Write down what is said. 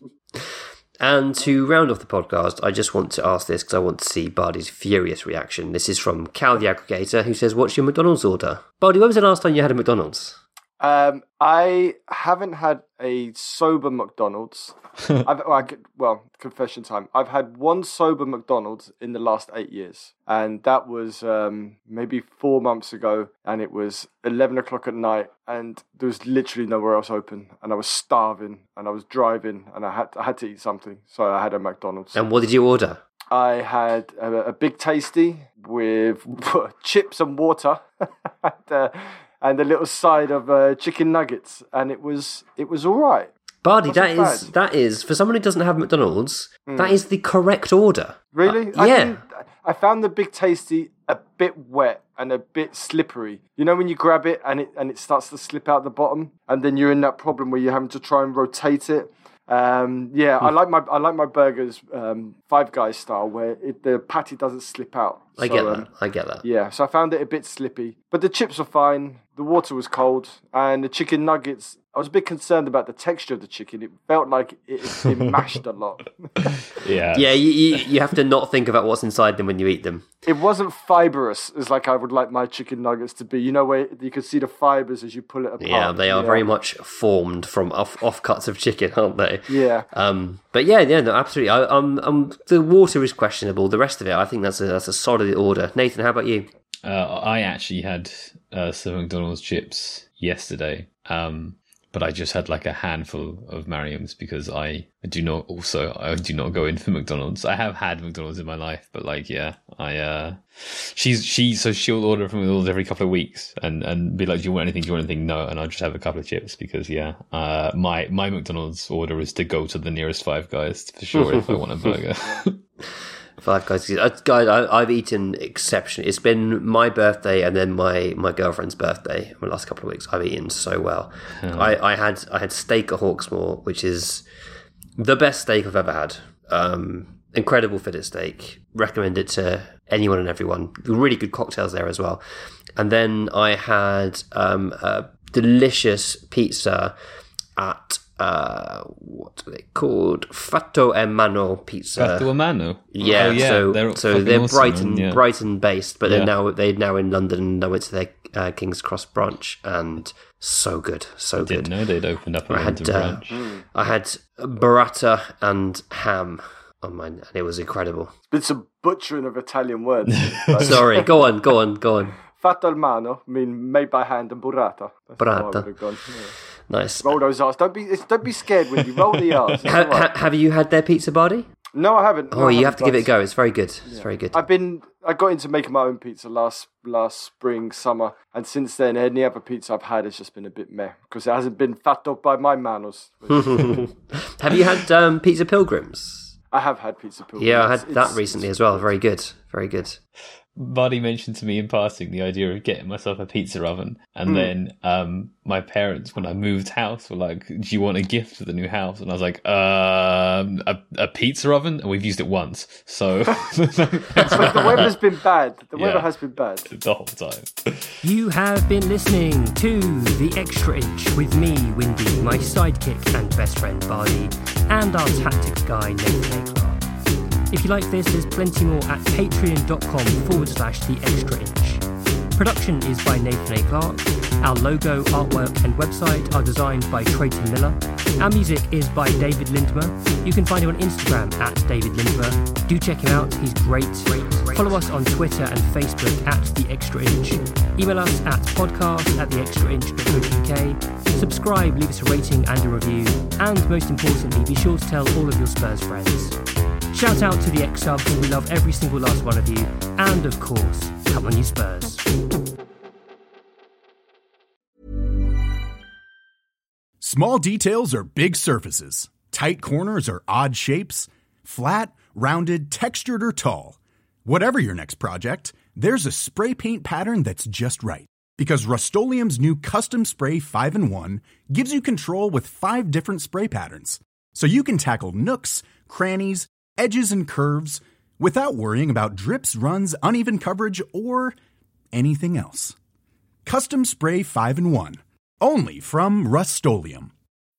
And to round off the podcast, I just want to ask this because I want to see Bardi's furious reaction. This is from Cal the Aggregator, who says, What's your McDonald's order? Bardi, when was the last time you had a McDonald's? Um, I haven't had a sober McDonald's. I've, well, I, well, confession time. I've had one sober McDonald's in the last eight years, and that was um, maybe four months ago. And it was eleven o'clock at night, and there was literally nowhere else open, and I was starving, and I was driving, and I had I had to eat something, so I had a McDonald's. And what did you order? I had a, a big tasty with chips and water. and, uh, and a little side of uh, chicken nuggets, and it was it was all right. Bardi, that is bad. that is for someone who doesn't have McDonald's, mm. that is the correct order. Really? Uh, yeah. I, I, found the big tasty a bit wet and a bit slippery. You know when you grab it and it and it starts to slip out the bottom, and then you're in that problem where you're having to try and rotate it. Um, yeah, I like my I like my burgers um, Five Guys style where it, the patty doesn't slip out. I so, get that. Um, I get that. Yeah, so I found it a bit slippy, but the chips were fine. The water was cold, and the chicken nuggets. I was a bit concerned about the texture of the chicken. It felt like it had been mashed a lot. yeah, yeah. You, you, you have to not think about what's inside them when you eat them. It wasn't fibrous as like I would like my chicken nuggets to be. You know where you can see the fibers as you pull it apart. Yeah, they are yeah. very much formed from off offcuts of chicken, aren't they? Yeah. Um. But yeah, yeah, no, absolutely. I, um, um, the water is questionable. The rest of it, I think that's a that's a solid order. Nathan, how about you? Uh, I actually had uh, some McDonald's chips yesterday, um, but I just had like a handful of Mariam's because I, I do not also I do not go in for McDonald's. I have had McDonald's in my life, but like yeah, I uh, she's she so she'll order from McDonald's every couple of weeks and and be like, do you want anything? Do you want anything? No, and I'll just have a couple of chips because yeah, uh, my my McDonald's order is to go to the nearest Five Guys for sure if I want a burger. Five Guys. Uh, guys, I, have eaten exceptionally. It's been my birthday and then my, my girlfriend's birthday. In the last couple of weeks, I've eaten so well. Oh. I, I had I had steak at Hawksmoor, which is the best steak I've ever had. Um, incredible fitted steak. Recommend it to anyone and everyone. Really good cocktails there as well. And then I had um, a delicious pizza at uh, what are they called? Fatto e Mano Pizza. Fatto e Mano. Yeah, oh, yeah. so they're, so they're awesome, Brighton yeah. Brighton based, but they're now they're now in London. And I went to their uh, King's Cross branch, and so good, so I good. Didn't know they'd opened up a I had, uh, I had burrata and ham on mine, and it was incredible. It's been some butchering of Italian words. Sorry, go on, go on, go on. Fatto al mano mean made by hand and burrata. That's burrata. Nice. Roll those R's. Don't be don't be scared when you roll the R's. ha, ha, have you had their pizza Bardi? No, I haven't. Oh, I you haven't, have to give it a go. It's very good. It's yeah. very good. I've been I got into making my own pizza last last spring, summer, and since then any other pizza I've had has just been a bit meh because it hasn't been fat up by my manners. have you had um, pizza pilgrims? I have had pizza pilgrims. Yeah, I had it's, that recently as well. Very good. Very good. Buddy mentioned to me in passing the idea of getting myself a pizza oven, and mm. then um, my parents, when I moved house, were like, "Do you want a gift for the new house?" And I was like, um, a, a pizza oven," and we've used it once. So the weather's been bad. The weather yeah, has been bad the whole time. You have been listening to the Extra Inch with me, Windy, my sidekick and best friend Bardi, and our tactics guy Nathan Clark. If you like this, there's plenty more at patreon.com forward slash the extra inch. Production is by Nathan A. Clark. Our logo, artwork, and website are designed by Trayton Miller. Our music is by David Lindmer. You can find him on Instagram at David Lindmer. Do check him out, he's great. Follow us on Twitter and Facebook at The Extra Inch. Email us at podcast at theextrainch.co.uk. Subscribe, leave us a rating and a review. And most importantly, be sure to tell all of your Spurs friends. Shout out to the xSubs, we love every single last one of you. And of course, come on, you Spurs. Small details are big surfaces, tight corners are odd shapes, flat, rounded, textured, or tall. Whatever your next project, there's a spray paint pattern that's just right. Because Rust new Custom Spray 5 in 1 gives you control with five different spray patterns. So you can tackle nooks, crannies, edges, and curves without worrying about drips, runs, uneven coverage, or anything else. Custom Spray 5 in 1. Only from Rust